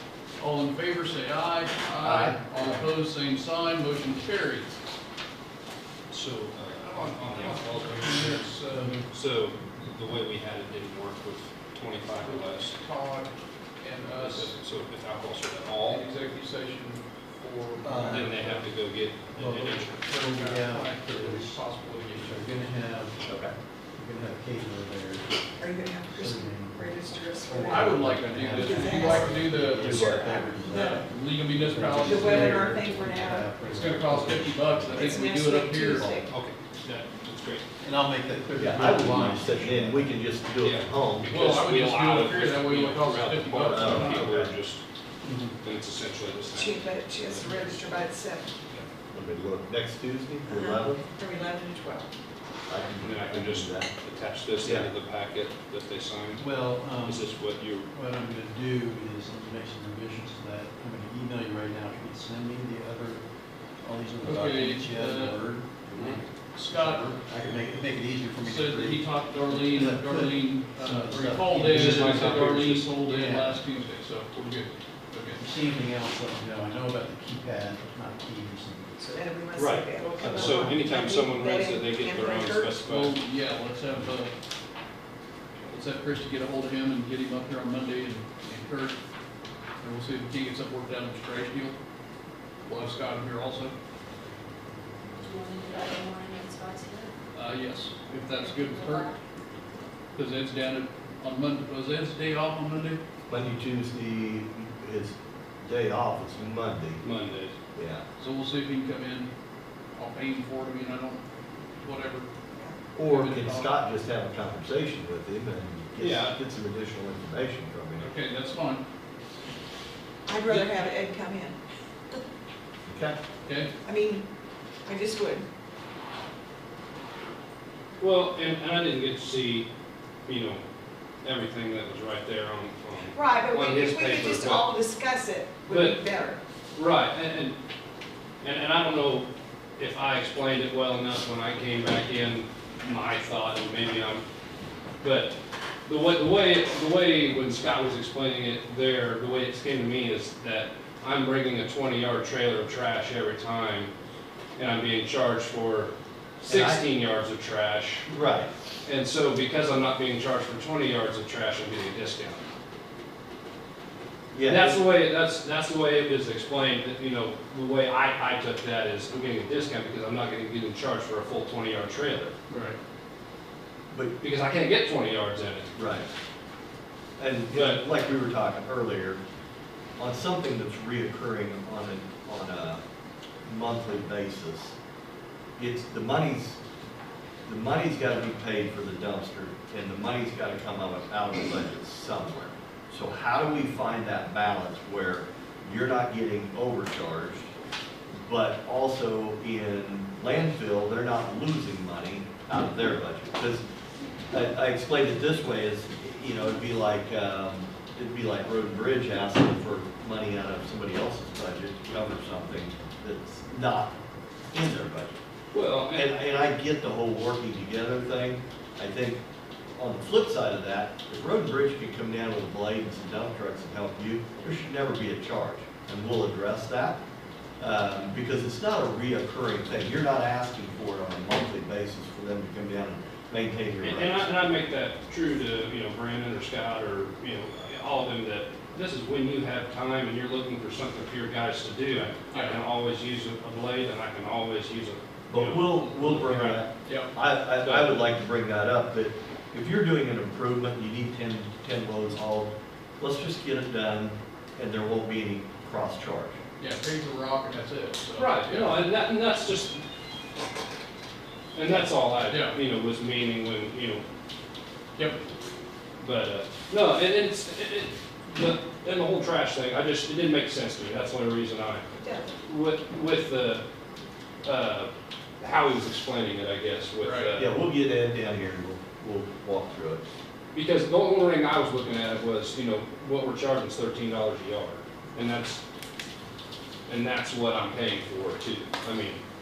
All in favor, say aye. All opposed, same sign, motion carries. So, uh, on, on the alcohol commission, Yes, uh, so the way we had it didn't work with twenty-five or less. Todd and us, So if alcohol's at all all, executive session for. Uh, then they have to go get Well, an insurance. So we have, Possible so litigation. we're gonna have, we're gonna have Kate over Are you gonna have Chris register us for I that? would like to do this, would you like to do there. the, Sure. the legal The municipalities? webinar thing for now. It's gonna cost fifty bucks, I It's think we next do it week, up here. Tuesday. Okay, that, that's great. And I'll make that clear. Yeah, I would mind sitting in, we can just do it Yeah. at home. Well, I would Because we just do allow it up here, that way it'll cost throughout the 50 park, bucks. so Oh, People are okay. just, Mm-hmm. then it's essentially the She, same. but she has to register by the seventh. Uh-huh. Let me look, next Tuesday, the eleventh, From eleven to twelve. I And can, then I can just do that. attach this Yeah. into the packet that they signed. Well, um, Is this what you, what I'm gonna do is, I'm gonna make some revisions to that, I'm gonna email you right now, if you can send me the other, all these Okay, other documents you have uh, in Word. Scott I can make, make it easier for me to. said that he read. talked to Darlene, and Darlene, uh, or he called in, This and is my said copy. Darlene sold in Yeah. last Tuesday, so we're good. Okay. If you see anything else, let me know, I know about the keypad, not keys So then we must see Right. that it'll come up. so anytime on- someone runs it, they get in their own record. Well, specified. yeah, let's have, uh, let's have Chris to get a hold of him and get him up here on Monday and and Kurt. And we'll see if we can get something worked out in the straight deal. We'll have Scott in here also. Do you want to do that in the morning and spice it Uh, yes, if that's up? good with Kurt, because Ed's down at- on Monday, was Ed's day off on Monday? Monday, Tuesday, his day off is Monday, Monday. yeah. So we'll see if he can come in. I'll pay him for it, I mean, I don't, whatever. Or can Scott just have a conversation with him and Yeah. get, get some additional information from him? Okay, that's fine, I'd rather have Ed come in. Okay, okay? I mean, I just would. Well, and, and I didn't get to see, you know, everything that was right there on, on. Right, but on we- his if we could paper, just but- all discuss it, would be better. Right, and, and, and, and I don't know if I explained it well enough when I came back in, my thought, and maybe I'm, but the way, the way, the way when Scott was explaining it there, the way it came to me is that I'm bringing a twenty yard trailer of trash every time, and I'm being charged for And I- sixteen yards of trash. right, And so because I'm not being charged for twenty yards of trash, I'm getting a discount. yeah. That's the way, that's, that's the way it was explained, that, you know, the way I, I took that is, I'm getting a discount because I'm not gonna get in charge for a full twenty yard trailer, Right. But because I can't get twenty yards in it. Right. And But- like we were talking earlier, on something that's reoccurring on a, on a monthly basis, it's, the money's, the money's gotta be paid for the dumpster, and the money's gotta come out of, out of the budget somewhere. So how do we find that balance where you're not getting overcharged, but also in landfill, they're not losing money out of their budget? Because I, I explained it this way, is, you know, it'd be like, um, it'd be like Road and Bridge asking for money out of somebody else's budget to cover something that's not in their budget. Well, And, and I get the whole working together thing, I think, on the flip side of that, if Road and Bridge can come down with a blade and some dump trucks and help you, there should never be a charge, and we'll address that. Um, because it's not a reoccurring thing, you're not asking for it on a monthly basis for them to come down and maintain your. And, roads. and I, and I make that true to, you know, Brandon or Scott or, you know, all of them that this is when you have time and you're looking for something for your guys to do. I can always use a a blade and I can always use a. you But know, we'll, we'll bring that, Yep. I, I, I would like to bring that up, that if you're doing an improvement, you need ten, ten loads hauled, let's just get it done, and there won't be any cross-charge. Yeah, pay for rock and that's it, so. Right, you know, and that, and that's just, and that's all I, Yeah. you know, was meaning when, you know, Yep, but, uh, no, and it's, it, it, the- and the whole trash thing, I just, it didn't make sense to me, that's the only reason I, Yeah. with, with the, uh, how he was explaining it, I guess, with, Right. uh, Yeah, we'll get Ed down here and we'll, we'll walk through it. because the only thing I was looking at was, you know, what we're charging is thirteen dollars a yard, and that's, and that's what I'm paying for too, I mean,